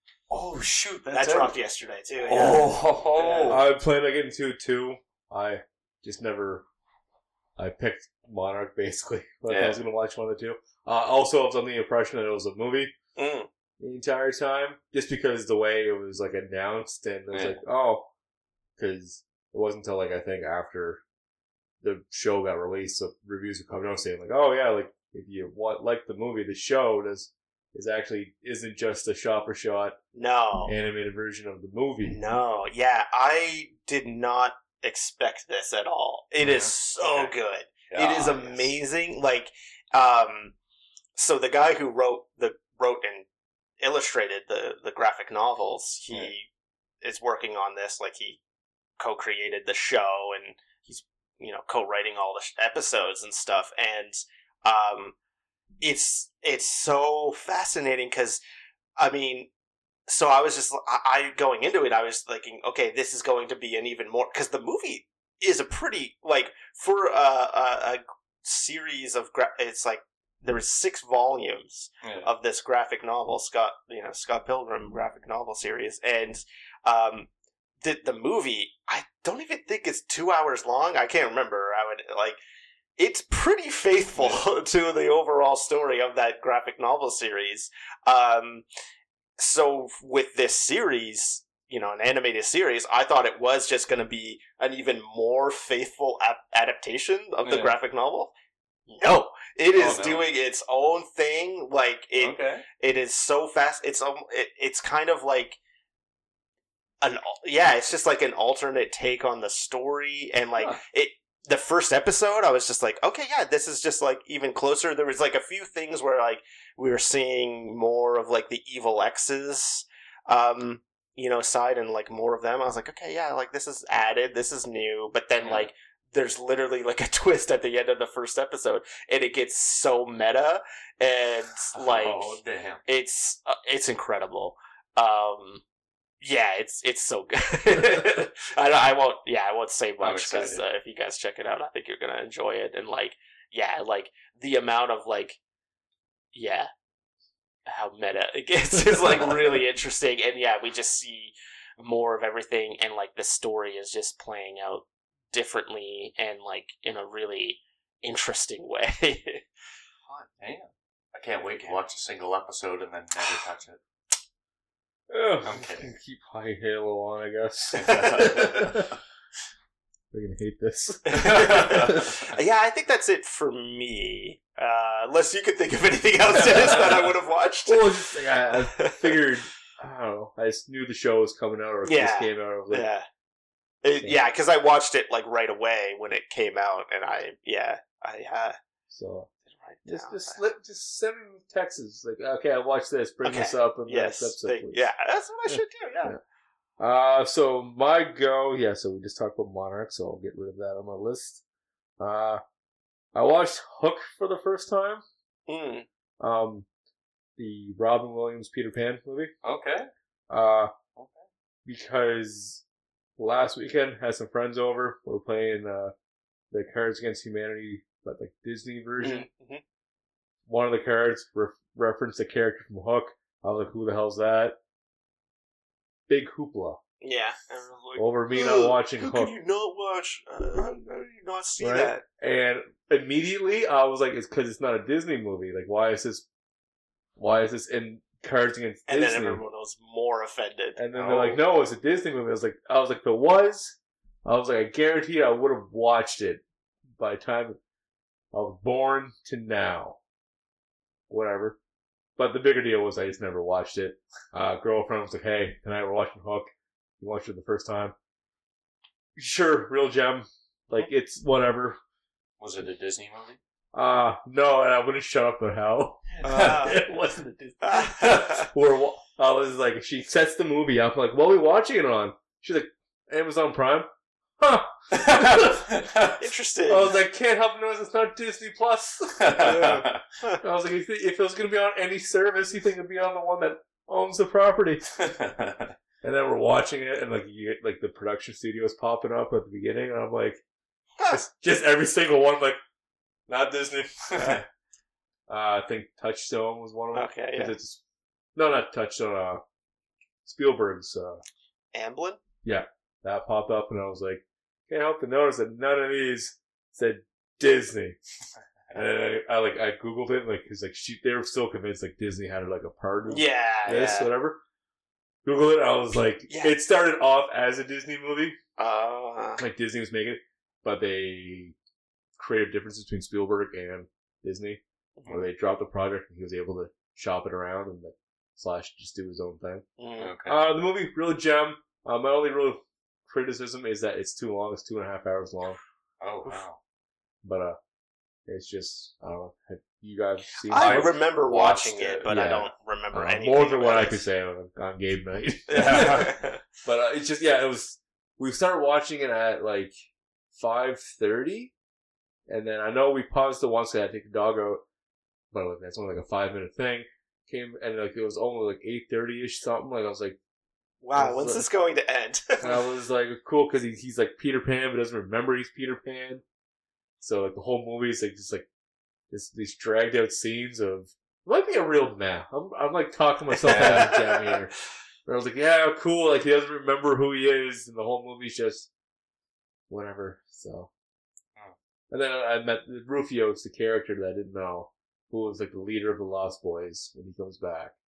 Oh shoot, That that's dropped yesterday too. Yeah. Oh, I plan on getting to it too. I just never. I picked Monarch basically. Like I was gonna watch one of the two. Uh, also, I was under the impression that it was a movie Mm. the entire time, just because the way it was like announced, and it was Yeah. like, oh, because it wasn't until like I think after the show got released, the reviews were coming out saying like, oh yeah, like if you want like the movie, the show does is actually isn't just a shot for shot No, animated version of the movie. no, yeah, I did not expect this at all. It is so Okay. good. Ah, it is yes. amazing. Like, um, so the guy who wrote the wrote and illustrated the the graphic novels, he Yeah. is working on this. Like, he co-created the show, and he's you know co-writing all the sh- episodes and stuff. And um, it's it's so fascinating because, I mean. So I was just I, I going into it. I was thinking, okay, this is going to be an even more because the movie is a pretty like for a, a, a series of gra- it's like there was six volumes Yeah. of this graphic novel Scott you know Scott Pilgrim graphic novel series and um the the movie I don't even think it's 2 hours long I can't remember I would like it's pretty faithful to the overall story of that graphic novel series um so with this series you know an animated series i thought it was just going to be an even more faithful ap- adaptation of the Yeah. graphic novel no it is no. doing its own thing like it okay. it is so fast it's um it, it's kind of like an yeah it's just like an alternate take on the story and like Huh. it the first episode i was just like okay yeah this is just like even closer there was like a few things where like we were seeing more of like the evil x's um you know side and like more of them i was like okay yeah like this is added this is new but then Yeah. like there's literally like a twist at the end of the first episode and it gets so meta and like oh damn. it's uh, it's incredible. Um, yeah, it's it's so good. I, I won't yeah I won't say much because uh, if you guys check it out, I think you're gonna enjoy it. And like yeah, like the amount of like yeah how meta it gets is like really interesting. And yeah, we just see more of everything, and like the story is just playing out differently and like in a really interesting way. Hot damn. I can't wait to watch a single episode and then never touch it. Ugh, I'm kidding. Keep high Halo on, I guess. We're gonna hate this. yeah, I think that's it for me. Uh, unless you could think of anything else, Dennis, that I would have watched. well, just like, I, I figured. I don't know. I just knew the show was coming out, or it Yeah. just came out. I like, yeah, It- yeah, because I watched it like right away when it came out, and I yeah, I uh, So write just just that. slip, just send me texts like, okay, I watched this. Bring Okay. this up the yes, next episode. they- yeah, that's what I Yeah. should do. Yeah, Uh, so my go, yeah. So we just talked about Monarch, so I'll get rid of that on my list. Uh, I watched Hook for the first time. Mm. Um, the Robin Williams Peter Pan movie. Okay. Uh, Okay. because last weekend had some friends over. We were playing uh the Cards Against Humanity, but like Disney version. Mhm. One of the cards re- referenced a character from Hook. I was like, "Who the hell's that?" Big hoopla. Yeah. Like, over me not watching How Hook. can you not watch? Uh, how, how do you not see Right. that? And immediately I was like, it's because it's not a Disney movie. Like, why is this? Why is this in Cards Against And then everyone was more offended. and then Oh. they're like, no, it's a Disney movie. I was like, I was like, if it was, I was like, I guarantee I would have watched it by the time I was born to now. Whatever. But the bigger deal was I just never watched it. Uh, girlfriend was like, hey, tonight we're watching Hook. You watched it the first time. Sure, real gem. Like, it's whatever. Was it a Disney movie? Uh, no, and I wouldn't shut up the hell. Uh. it wasn't a Disney. We're, wa- I was like, she sets the movie up, like, what are we watching it on? She's like, Amazon Prime. Huh. Interesting. I was like, can't help notice it's not Disney Plus. I was like, if, if it was going to be on any service, you think it'd be on the one that owns the property. And then we're watching it, and like, you get like the production studios popping up at the beginning, and I'm like, just, just every single one, like, not Disney. uh, I think Touchstone was one of them. okay, yeah. It's, no, not Touchstone. Uh, Spielberg's. Uh, Amblin? Yeah, that popped up, and I was like, can't help to notice that none of these said Disney. And then I, I like I googled it, like, cause like she, they were still convinced like Disney had like a part of Yeah, this, yeah. whatever. Google it. I was like, Yeah. it started off as a Disney movie, Uh, like Disney was making it, but they created a difference between Spielberg and Disney, where they dropped the project and he was able to shop it around and like slash just do his own thing. mm. okay. Uh, the movie, real gem. Uh, my only real criticism is that it's too long. It's two and a half hours long. oh wow. But uh, it's just I don't know. You guys seen? I it? remember watching it, but I don't remember Uh, anything. more than what I could say on, on game night. But uh, it's just yeah, it was. We started watching it at like five thirty, and then I know we paused it once. I had to take the dog out, but like, that's only like a five minute thing. Came and like it was only like eight thirty ish something. Like I was like. wow, when's this going to end? And I was like, cool, because he, he's like Peter Pan, but doesn't remember he's Peter Pan. So like the whole movie is like just like this these dragged out scenes of it might be a real man. I'm, I'm like talking myself out of jam here. But I was like, yeah, cool. Like he doesn't remember who he is, and the whole movie's just whatever. So, Hmm. and then I met Rufio's the character that I didn't know, who was like the leader of the Lost Boys when he comes back.